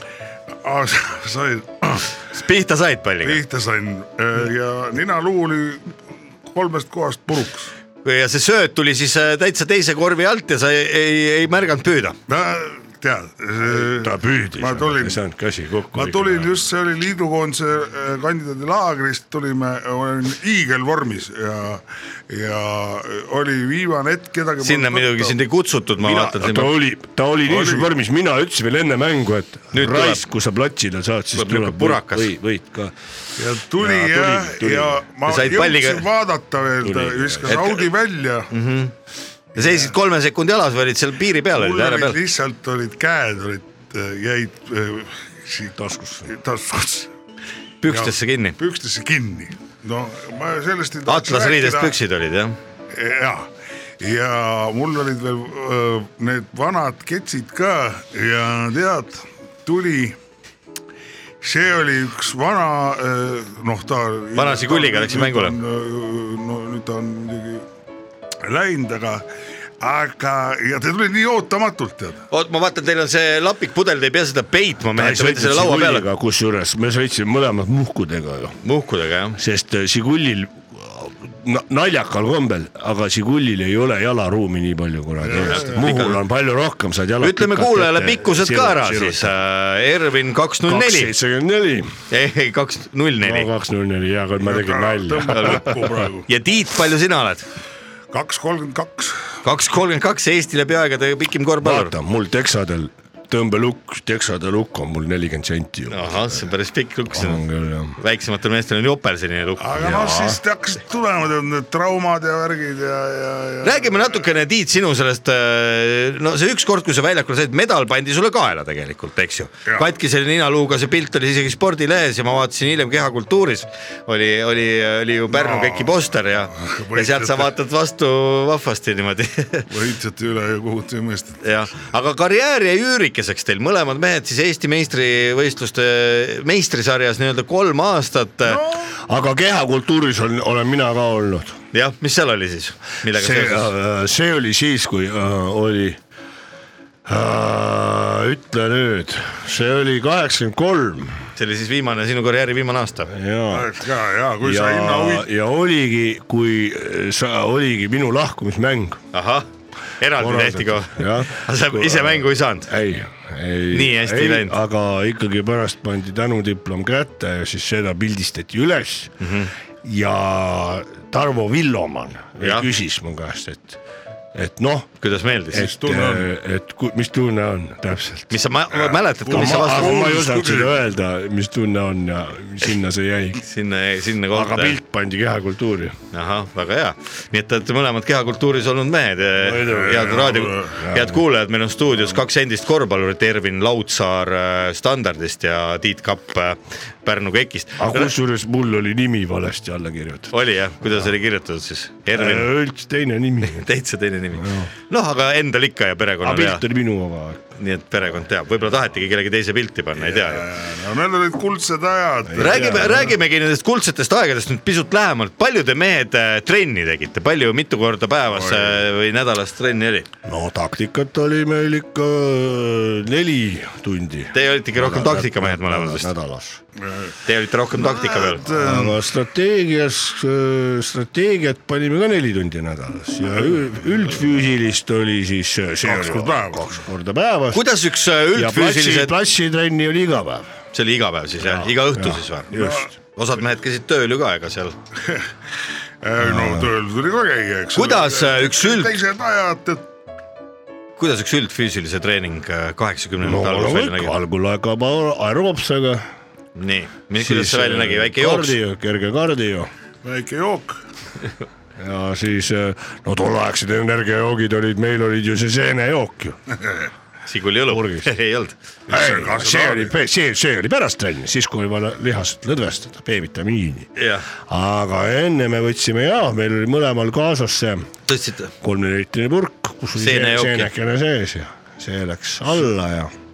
aga sa- sain , pihta said palliga ? pihta sain äh, ja ninaluu oli kolmest kohast puruks . ja see sööt tuli siis äh, täitsa teise korvi alt ja sa ei, ei , ei märganud püüda . tead . ta püüdis , ma tulin ei saanud käsi kokku . ma tulin just , see oli liidukoondise äh, kandidaadilaagrist , tulime , olin hiigelvormis ja , ja oli viimane hetk , kedagi . sinna muidugi sind ei kutsutud , ma mina , vaatan ta sinna . oli , ta oli niisuguses vormis , mina ütlesin veel enne mängu , et Nüüd tuleb. raisk , kui sa platsile saad , siis Tuleb niisugune tuleb purakas. või , võid ka . ja tuli Jaa, ja , tuli, tuli. ja ma Ja said jõudsin palliga- vaadata veel , ta Tuli. Mhm. viskas Et- Audi välja mm , ja seisid kolme sekundi jalas või olid seal piiri peal , -hmm. olid mul ääre olid peal . lihtsalt olid käed olid , jäid äh, siit taskusse . taskusse , pükstesse kinni . pükstesse kinni . no ma sellest ei tahaks atlasriidest püksid olid jah ? ja , ja mul olid veel öö, need vanad ketsid ka ja tead , tuli see oli üks vana , noh ta . Vana Žiguliga läksid mängule. no nüüd ta on muidugi läinud , aga , aga ja ta tuli nii ootamatult tead . oot , ma vaatan , teil on see lapikpudel , te ei pea seda peitma , mehed , te võite selle laua peale . kusjuures me sõitsime mõlemad muhkudega ju , muhkudega jah , sest äh, Žigulil na- naljakal kombel , aga Žigulil ei ole jalaruumi nii palju kuradi , Muhul on palju rohkem , saad jala . ütleme kuulajale pikkused ka ära siis . Ervin kaks null äh, kaks neli , seitsekümmend neli , ei kaks null neli kaks null neli , hea kord , ma tegin nalja . tõmbab kokku praegu . ja Tiit , palju sina oled ? kaks kolmkümmend kaks . kaks kolmkümmend kaks Eestile peaaegade pikim korvpallur . vaata , mul teksadel tõmbelukk , teksade lukk on mul nelikümmend senti ju . ahah , see on päris pikk lukk , on küll jah . väiksematel meestel on jopel selline lukk . aga noh , siis ta hakkasid tulema tead need traumad ja värgid ja , ja , ja . räägime natukene , Tiit , sinu sellest , no see ükskord , kui sa väljakul said , medal pandi sulle kaela tegelikult , eks ju . Jah. katkise ninaluuga , see pilt oli isegi spordilehes ja ma vaatasin hiljem Kehakultuuris oli , oli , oli ju Pärnu No. no, keki poster ja , ja sealt sa Võitlete. vaatad vastu vahvasti niimoodi võitsete üle ja kohutame meest . jah , aga karjäär jäi üürikeseks teil , mõlemad mehed siis Eesti meistrivõistluste meistrisarjas nii-öelda kolm aastat no. . aga kehakultuuris on , olen mina ka olnud . jah , mis seal oli siis , millega see äh, seoses ?, see oli siis , kui äh, oli , ütle nüüd , see oli kaheksakümmend kolm see oli siis viimane , sinu karjääri viimane aasta . ja , ja , ja kui ja sa hinna huvi- , ja oligi , kui eh, sa , oligi minu lahkumismäng . ahah , eraldi Korraldatud, tehti ka . jah. aga sa ise mängu ei saanud ? ei , ei , Nii hästi ei läinud. aga ikkagi pärast pandi tänudiplom kätte ja siis seda pildistati üles mm . Mhm. -hmm. ja Tarvo Villoman Jah. küsis mu käest , et , et noh kuidas meeldis ? et , et ku, mis tunne on täpselt . mis sa mä- mäletad ka , mis sa aga ma ei vastasid ? osanud seda öelda , mis tunne on ja sinna see jäi . sinna , sinna aga kohta . pilt pandi kehakultuuri . ahah , väga hea . nii et te olete mõlemad kehakultuuris olnud mehed , Muidugi. head raadio , head kuulajad , meil on stuudios kaks endist korvpallurit , Ervin Laudsaar äh, Standardist ja Tiit Kapp äh, Pärnu KEK-ist . aga kusjuures mul oli nimi valesti alla kirjutatud . oli jah , kuidas oli kirjutatud siis ? Ervin , üldse teine nimi . täitsa teine nimi . noh , aga endal ikka ja Äh. aga perekonnal ja pilt , oli minu oma . nii et perekond teab , võib-olla tahetigi kellegi teise pilti panna , ei tea ju no need olid kuldsed ajad . räägime , räägimegi nendest kuldsetest aegadest nüüd pisut lähemalt , palju te mehed äh, trenni tegite , palju , mitu korda päevas äh, või nädalas trenni oli ? no taktikat oli meil ikka neli tundi . Te olite ikka rohkem taktikamehed mõlemad vist , nädalas . te olite rohkem taktika peal . aga strateegias , strateegiat panime ka neli tundi nädalas ja ü- üldfüüsilist oli siis kaks korda päevas. kaks korda päevas . kuidas üks äh, ja platsi , üldfüüsilise , platsitrenni oli iga päev . see oli iga päev siis jah , iga õhtu jaa, siis või just. ? osad mehed käisid tööl ju ka , ega seal . no tööl tuli ka käia , eks . Kuidas, äh, üks üld- teised ajad , et kuidas üks üldfüüsilise treening no kaheksakümnendate alguses välja kõik , nägi ? algul hakkab aer- aeroobsega . nii , kuidas see välja nägi , väike jooks ? kardio , kerge kardio väike jook . ja siis äh, no tolleaegsed energiajoogid olid , meil olid ju see seenejook ju . Siguli õlu Purgis. ei olnud . see oli , see , see oli pärast trenni , siis kui oli vaja lihast lõdvestada , B-vitamiini . jah , aga enne me võtsime ja meil oli mõlemal kaasas see tõstsite ? kolmeliitrine purk , kus oli see- Seenejook, jah. seenekene sees ja see läks alla ja